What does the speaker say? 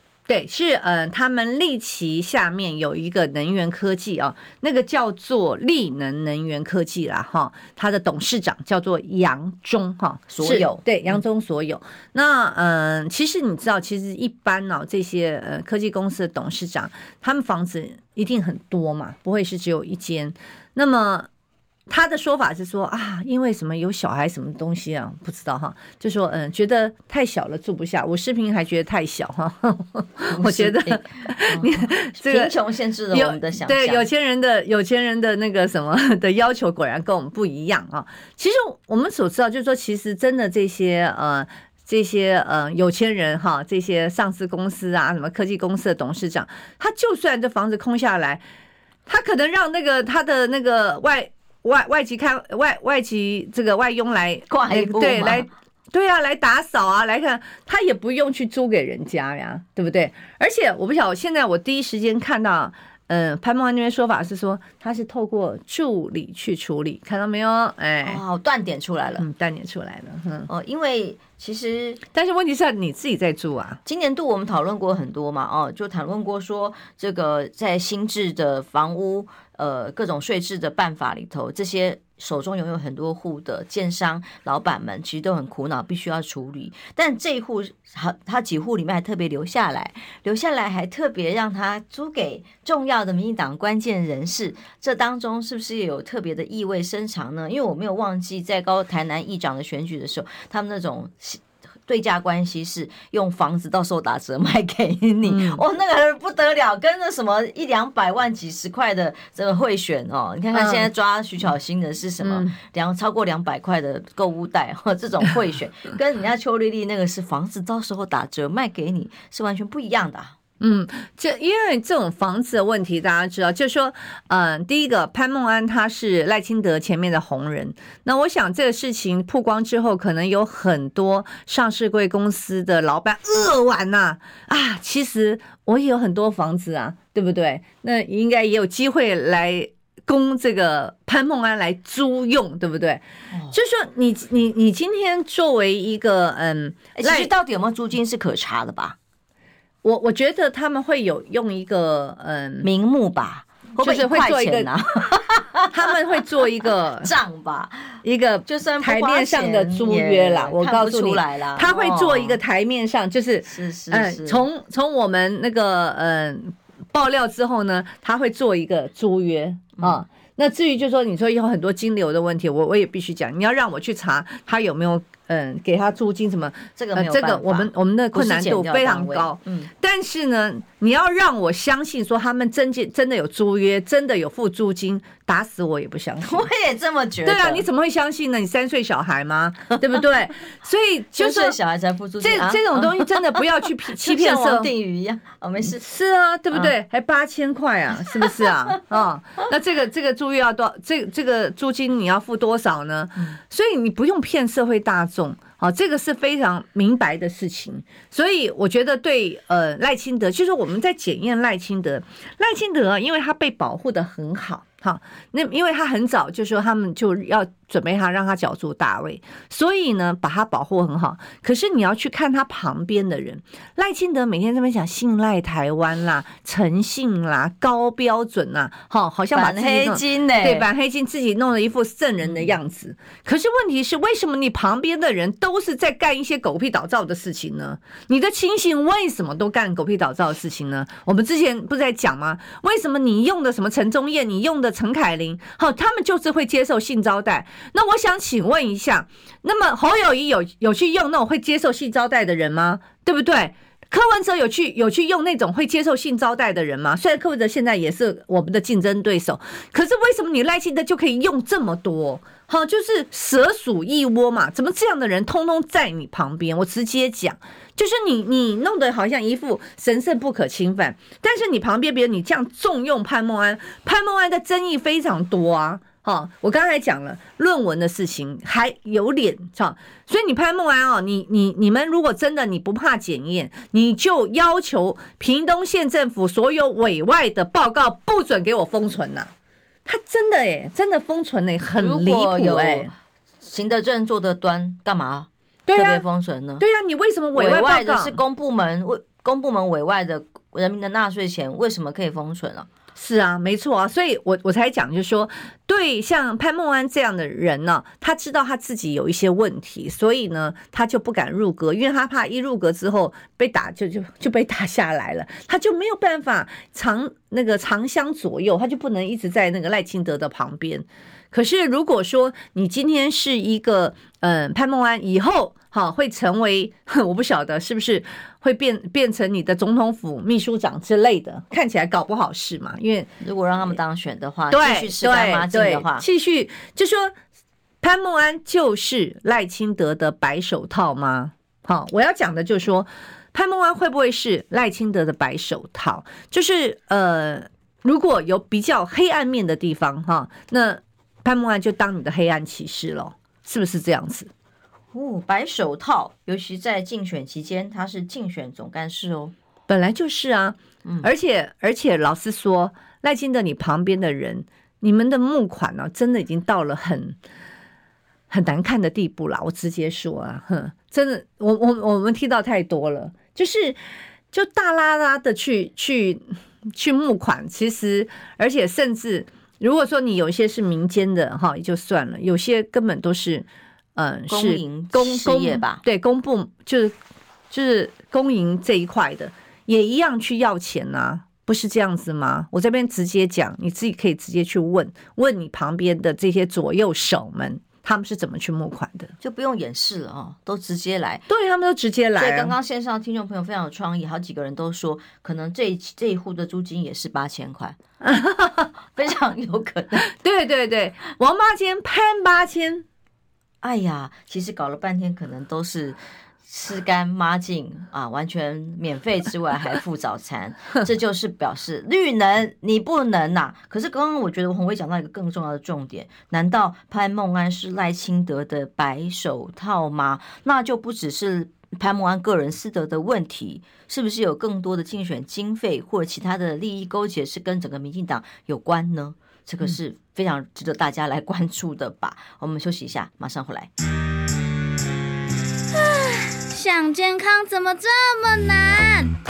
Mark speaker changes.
Speaker 1: 对，是呃，他们力奇下面有一个能源科技啊，那个叫做力能能源科技啦，哈，他的董事长叫做杨忠哈，
Speaker 2: 所有
Speaker 1: 对杨忠所有。那嗯、呃，其实你知道，其实一般呢、啊，这些呃科技公司的董事长，他们房子一定很多嘛，不会是只有一间。那么。他的说法是说啊，因为什么有小孩什么东西啊，不知道哈，就说嗯，觉得太小了住不下。我视频还觉得太小哈，我觉得 你这个
Speaker 2: 贫穷限制了我们的想象。
Speaker 1: 对有钱人的有钱人的那个什么 的要求，果然跟我们不一样啊。其实我们所知道，就是说，其实真的这些呃这些呃有钱人哈，这些上市公司啊，什么科技公司的董事长，他就算这房子空下来，他可能让那个他的那个外。外外籍看外外籍这个外佣来
Speaker 2: 挂一
Speaker 1: 对来对啊来打扫啊来看他也不用去租给人家呀，对不对？而且我不晓得，现在我第一时间看到，嗯，潘梦安那边说法是说他是透过助理去处理，看到没有？哎，
Speaker 2: 哦，断点出来了，
Speaker 1: 嗯，断点出来了，嗯，
Speaker 2: 哦，因为其实，
Speaker 1: 但是问题是你自己在住啊。
Speaker 2: 今年度我们讨论过很多嘛，哦，就讨论过说这个在新制的房屋。呃，各种税制的办法里头，这些手中拥有很多户的建商老板们，其实都很苦恼，必须要处理。但这一户，他他几户里面还特别留下来，留下来还特别让他租给重要的民进党关键人士。这当中是不是也有特别的意味深长呢？因为我没有忘记，在高台南议长的选举的时候，他们那种。对价关系是用房子到时候打折卖给你，嗯、哦，那个不得了，跟那什么一两百万、几十块的这个贿选哦，你看看现在抓徐巧芯的是什么两、嗯、超过两百块的购物袋哈，这种贿选 跟人家邱丽丽那个是房子到时候打折卖给你是完全不一样的。
Speaker 1: 嗯，这因为这种房子的问题，大家知道，就是说，嗯，第一个潘孟安他是赖清德前面的红人，那我想这个事情曝光之后，可能有很多上市贵公司的老板扼腕呐，啊，其实我也有很多房子啊，对不对？那应该也有机会来供这个潘梦安来租用，对不对？哦、就是说你，你你你今天作为一个嗯，
Speaker 2: 其实到底有没有租金是可查的吧？
Speaker 1: 我我觉得他们会有用一个嗯
Speaker 2: 名目吧，
Speaker 1: 就是会做一个，他们会做一个
Speaker 2: 账吧，
Speaker 1: 一个就算台面上的租约啦。我告诉你，他会做一个台面上，就是
Speaker 2: 是是
Speaker 1: 嗯，从从我们那个嗯爆料之后呢，他会做一个租约啊。那至于就是说你说有很多金流的问题，我我也必须讲，你要让我去查他有没有。嗯，给他租金什
Speaker 2: 么？这个、
Speaker 1: 呃、这个我们我们的困难度非常高。嗯，但是呢，你要让我相信说他们真真真的有租约，真的有付租金。打死我也不相信，
Speaker 2: 我也这么觉得。
Speaker 1: 对啊，你怎么会相信呢？你三岁小孩吗？对不对？所以就是
Speaker 2: 小孩才付出这
Speaker 1: 这种东西，真的不要去骗 欺骗社
Speaker 2: 定语一样。哦，没事。
Speaker 1: 是啊，对不对？还八千块啊，是不是啊？啊，那这个这个租约要多？这这个租金你要付多少呢？所以你不用骗社会大众。好，这个是非常明白的事情。所以我觉得对呃赖清德，就是我们在检验赖清德，赖清德因为他被保护的很好。好，那因为他很早就说他们就要准备他让他角逐大位，所以呢把他保护很好。可是你要去看他旁边的人，赖清德每天在那边讲信赖台湾啦、诚信啦、高标准啦，好，好像把
Speaker 2: 黑金呢，
Speaker 1: 对，把黑金自己弄了一副圣人的样子。可是问题是，为什么你旁边的人都是在干一些狗屁倒灶的事情呢？你的亲信为什么都干狗屁倒灶的事情呢？我们之前不是在讲吗？为什么你用的什么陈忠彦，你用的？陈凯琳，好，他们就是会接受性招待。那我想请问一下，那么侯友谊有有去用那种会接受性招待的人吗？对不对？柯文哲有去有去用那种会接受性招待的人吗？虽然柯文哲现在也是我们的竞争对手，可是为什么你赖清德就可以用这么多？好，就是蛇鼠一窝嘛，怎么这样的人通通在你旁边？我直接讲，就是你你弄得好像一副神圣不可侵犯，但是你旁边别人你这样重用潘孟安，潘孟安的争议非常多啊。好，我刚才讲了论文的事情，还有脸，好，所以你潘孟安哦，你你你们如果真的你不怕检验，你就要求屏东县政府所有委外的报告不准给我封存呐。他真的哎，真的封存哎，很离谱哎。
Speaker 2: 行得正坐得端，干嘛特别封存呢？
Speaker 1: 对呀、啊，你为什么委外，
Speaker 2: 委外的是公部门为公部门委外的人民的纳税钱，为什么可以封存啊？
Speaker 1: 是啊，没错啊，所以我我才讲，就是说，对像潘孟安这样的人呢，他知道他自己有一些问题，所以呢，他就不敢入阁，因为他怕一入阁之后被打，就就就被打下来了，他就没有办法长那个长相左右，他就不能一直在那个赖清德的旁边。可是如果说你今天是一个嗯、呃、潘孟安以后。哈，会成为 我不晓得是不是会变变成你的总统府秘书长之类的，看起来搞不好是嘛？因为
Speaker 2: 如果让他们当选的话，
Speaker 1: 对
Speaker 2: 继续吃干抹净的话，
Speaker 1: 继续就说潘孟安就是赖清德的白手套吗？好，我要讲的就是说潘孟安会不会是赖清德的白手套？就是呃，如果有比较黑暗面的地方哈，那潘孟安就当你的黑暗骑士了，是不是这样子？
Speaker 2: 哦，白手套，尤其在竞选期间，他是竞选总干事哦，
Speaker 1: 本来就是啊，嗯，而且而且老实说，赖清德你旁边的人，你们的募款呢、啊，真的已经到了很很难看的地步了。我直接说啊，哼，真的，我我我们听到太多了，就是就大拉拉的去去去募款，其实而且甚至如果说你有一些是民间的哈，也就算了，有些根本都是。嗯，是公公业吧？对，公部就是就是公营这一块的，也一样去要钱呐、啊，不是这样子吗？我这边直接讲，你自己可以直接去问问你旁边的这些左右手们，他们是怎么去募款的，
Speaker 2: 就不用演示了哦，都直接来。
Speaker 1: 对，他们都直接来。
Speaker 2: 所以刚刚线上听众朋友非常有创意，好几个人都说，可能这一这一户的租金也是八千块，非常有可能。
Speaker 1: 对对对，王八千潘八千。
Speaker 2: 哎呀，其实搞了半天，可能都是吃干抹净啊，完全免费之外还附早餐，这就是表示绿能你不能呐、啊。可是刚刚我觉得鸿薇讲到一个更重要的重点，难道潘孟安是赖清德的白手套吗？那就不只是潘孟安个人私德的问题，是不是有更多的竞选经费或者其他的利益勾结是跟整个民进党有关呢？这个是非常值得大家来关注的吧？我们休息一下，马上回来。
Speaker 3: 想健康怎么这么难？